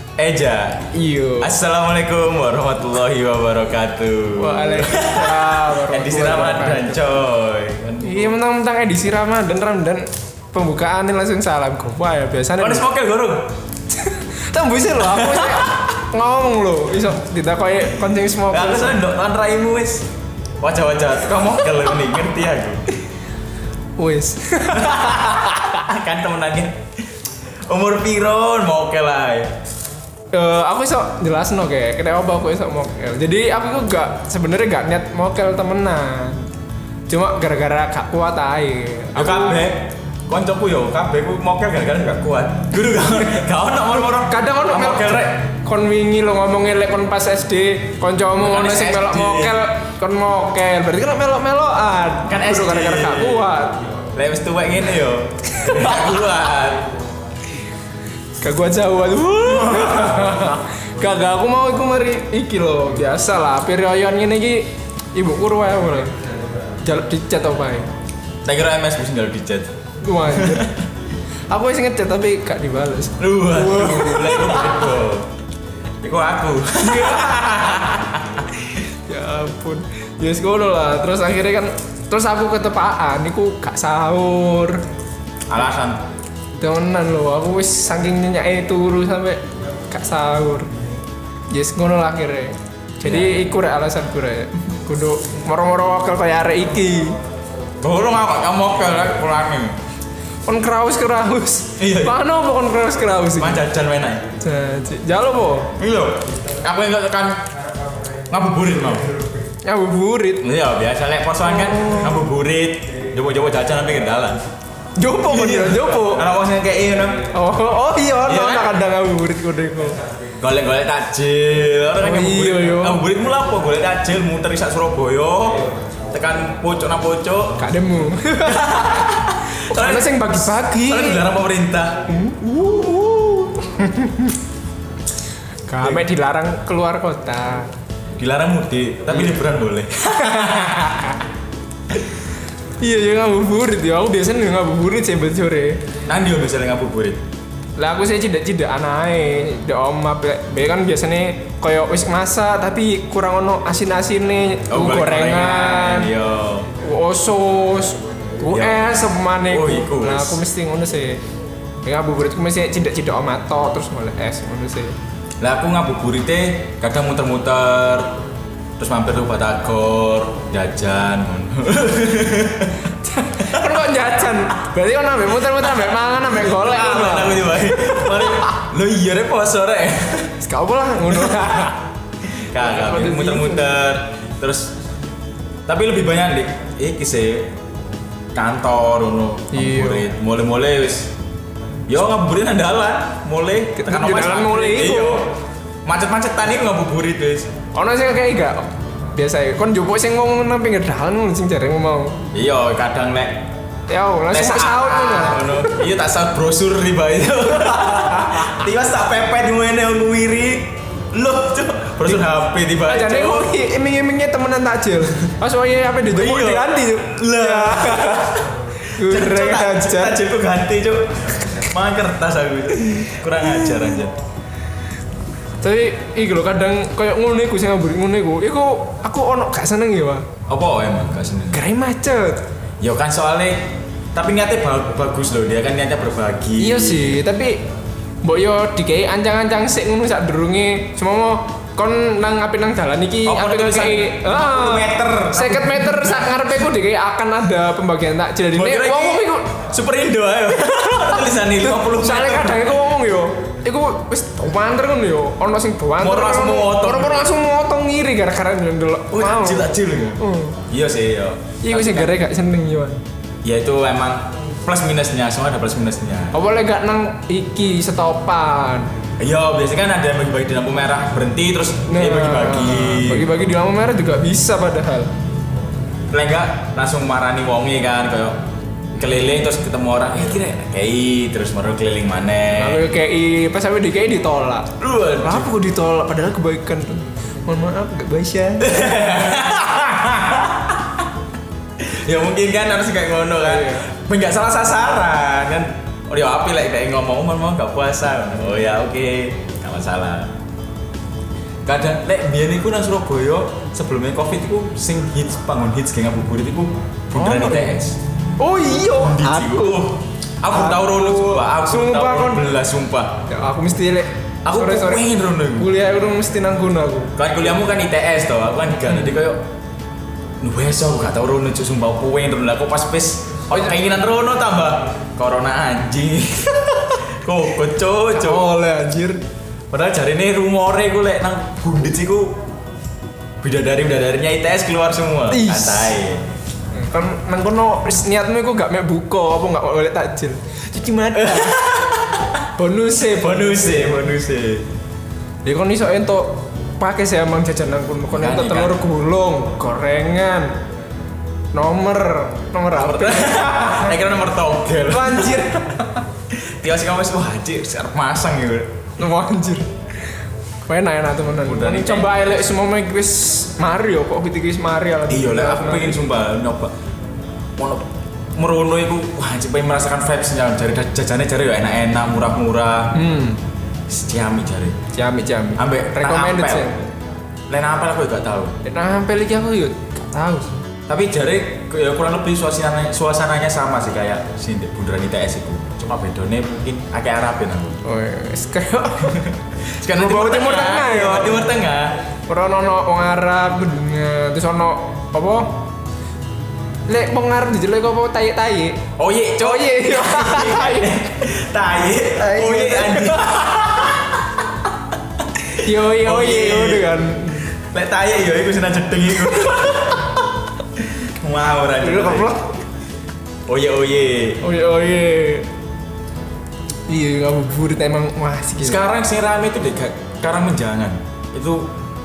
Eja. Iyo Assalamualaikum warahmatullahi wabarakatuh. Waalaikumsalam Edisi Ramadan coy. Iya mentang-mentang edisi Ramadan Ramdan Pembukaannya langsung salam Wah ya biasanya Panas mokel gorong. Tembusnya loh aku sih ngomong loh Bisa tidak kayak kencing semua Nah, aku soalnya ndok lan raimu wis. Wajah-wajah tukang mokel ini ngerti aku. Wis kan temenannya. Umur piron mokel ae. Eh, aku iso jelasin oke, kenapa aku iso mokel. Jadi aku tuh gak sebenarnya gak niat mokel temenan. Cuma gara-gara gak kuat aja. Yo kabeh. Koncoku yo kabeh ku mokel gara-gara gak kuat. Guru gak gak ono moro-moro. kadang ono Tukang mel mokel rek. kon wingi lo ngomongin lek kon pas SD koncomu Bukan ono sing SD. melok mokel kon mokel berarti kan melok-melokan Kan Kudu SD. gara-gara gak kuat Lek wis tuwek ngene yo. Gak kuat. gak kuat jauh gak gak aku mau iku mari iki lo biasa lah perioyon ngene iki ibu kurwa ya boleh jaluk dicat apa ya Tak kira MS mesti njaluk dicat. Wah, anjir. aku sih ngechat tapi gak dibales. Lu aduh, lah iku bedo. Iku aku. Ya ampun. Ya yes, ngono lah. Terus akhirnya kan terus aku ketepaan niku gak sahur. Alasan. Temenan loh, aku wis saking nyenyake turu sampe gak sahur. Yes ngono lah akhirnya. Iya, Jadi iku rek alasan gue rek. Kudu moro-moro wakil kayak arek iki. Gorong aku gak mokel lek pulangi. Kon kraus kraus. Iya, iya. Mana apa kon kraus kraus iki? Mas jajan menai. Jadi, jalo po. Iya. Aku enggak tekan ngabuburit mau. Nyabuburit. Iya, biasa lek posoan kan ngabuburit. Jowo-jowo jajan sampai kendalan. Jopo kon ya, jopo. Ana wong sing kei ngono. Oh, oh iya, ono Iya kan? yeah. kadang ngabuburit kodeko. Golek-golek takjil. Ora Oh, iya, iya. Ngabuburit mula apa golek takjil muter isak Surabaya. Tekan pucuk nang pucuk. Gak demu. Soalnya sing bagi-bagi. Uh, Soalnya dilarang pemerintah. Kami dilarang keluar kota. Dilarang mudik, tapi liburan boleh. Iya, ya ngabuburit ya. Aku biasanya ngabuburit sih ben sore. Nanti yo misalnya ngabuburit. Lah aku sih cidak-cidak anae, cidak oma. Be kan biasanya koyo wis masak tapi kurang ono asin-asine, oh, balik gorengan, Yo. osos, Iya. US semane. Oh, iku Nah, wis. aku mesti ngono sih. Ya ngabuburitku mesti cidak-cidak oma tok terus mulai es ngono sih. Lah aku ngabuburite kadang muter-muter terus mampir ke Batagor, jajan ngono. kan kok jajan berarti kan nambah muter-muter nambah mangan nambah golek Ah, ngono. aku diwai. Mari. Lo iya rek poso rek. gak apa lah ngono Kagak Waduh, muter-muter terus tapi lebih banyak dik iki sih kantor ngono Iya. ngabuburit. Mulai-mulai wis Yo ngabuburit nang dalan, mulai tekan Di omas dalan maghrib. mulai iku. kan Iya. Macet-macetan iku ngabuburit wis. ono sing kayak gak biasa ya kon jupuk sing ngomong nang pinggir dalan ngono sing jarang mau Iya, kadang nek ya langsung Nek wis out ngono ya? ngono. Iya tak saut brosur riba itu. Tiba tak pepet di mana yang wiri. Loh, cok. Brosur Iya. HP tiba. jadi aku iming-imingnya temenan takjil pas wae apa di jupuk Iya. diganti Cuk. Lah. kurang ajar Tajilku ganti, cok. Makan kertas aku. Kurang ajar aja. tapi iki lho kadang koyo ngono iku sing ngaburi ngono iku iku aku ono gak seneng ya Wak. Apa emang gak seneng? gara macet Ya kan soalnya tapi niatnya ba- bagus loh dia kan niatnya berbagi. Iya sih, tapi mbok yo dikei ancang-ancang sik ngono sak durunge. Cuma mau kon nang ape nang dalan iki, Ah. Oh, ape ono tulisan 40 meter. 50 meter sak ngarepe ku dikei akan ada pembagian takjil. Jadi Mbak nek kira wong iki iku Super Indo ayo. Tulisan ini 50 soalnya meter. kadang iku ngomong yo, iku wis banter ngono yo, ono sing banter. Moro langsung motong. Moro langsung motong ngiri gara-gara ndelok. Oh, Mau. Hmm. takjil takjil. Iya sih, iya. Iku sing gara gak seneng yo. ya itu emang plus minusnya semua ada plus minusnya Apa lek gak nang iki setopan. iya biasanya kan ada yang bagi-bagi di lampu merah berhenti terus dia Iya, bagi-bagi Nah, Bagi-bagi di lampu merah juga bisa padahal. Lah enggak langsung marani wonge kan kayak keliling terus ketemu orang eh kira kei terus baru keliling mana Lalu ya? KI, pas sampai di KI ditolak. lu aduh. Kenapa kok ditolak? Padahal kebaikan. Mohon maaf, gak bisa. ya mungkin kan harus kayak ngono kan Iya. Tapi nggak salah sasaran kan oh ya api lah kayak ngomong mau mau nggak puasa oh ya oke nggak masalah kadang lek biyen iku nang Surabaya sebelumnya covid iku sing hits bangun hits geng ngabuburit iku bundaran Oh, ITS Oh iya. Di Aku. Jiwo. aku tahu rono sumpah aku Sumpah, tahu kon. belas sumpah Ya, aku mesti lek. Aku pengen rono iku. Kuliah aku mesti nang kono aku. kan kuliahmu kan ITS toh aku kan di Hmm. Ghana jadi kayak nuweso aku gak tau rono cuy sumpah aku pengen rono aku pas pes oh keinginan rono tambah corona anjing kok kocok cok Oleh anjir. padahal jari ini rumore gue lek nang gundit sih gue bidadari bidadarinya ITS keluar semua Is. katai Kan nang kono wis niatmu iku gak mek buka apa gak oleh takjil. Cuci mata. bonus e, bonus. bonus sih bonus sih Ya kon iso entuk pakai sih emang jajan nang kono. Kon Kan, entuk kan. telur gulung, gorengan. Nomor, nomor nomor apa? saya kira nomor togel Anjir. tiap sih kamu wah anjir siap masang gitu Nomor anjir. Enak enak temenan. Udah Ini nih, coba elek semua mic wis Mario kok gitu wis Mario. iya lah aku pengen sumpah nyoba mau merono itu wah anjir pengen merasakan vibes-nya jari jajannya jari ya enak-enak murah-murah Hmm, setiami jari jami jami. ambek recommended sih. lain apa aku gak tahu Nampel lagi aku yuk. Gak tahu. sih. tapi jari ya kurang lebih suasananya, suasananya sama sih kayak si di bundaran ITS itu cuma bedone mungkin agak Arabin aku Oh, ya, wis kayak sekarang Mau bawa Timur Tengah ya? Bawa Timur Tengah ora ono wong Arab gedunge, terus ono apa? Lek wong Arab dijelek apa tai-tai. oh iya Oh coy iya. tai Tai. oh iya anjir Yo yo Oh, yo iya. ngono kan. Lek taye ya iku senang jedeng iku. Wow, ora Dulu keplok. Oye oye. Oh iya oh iya. Iya, ngabuburit emang wah sih. Sekarang Sekarang sing rame itu dek Karang Menjangan. Itu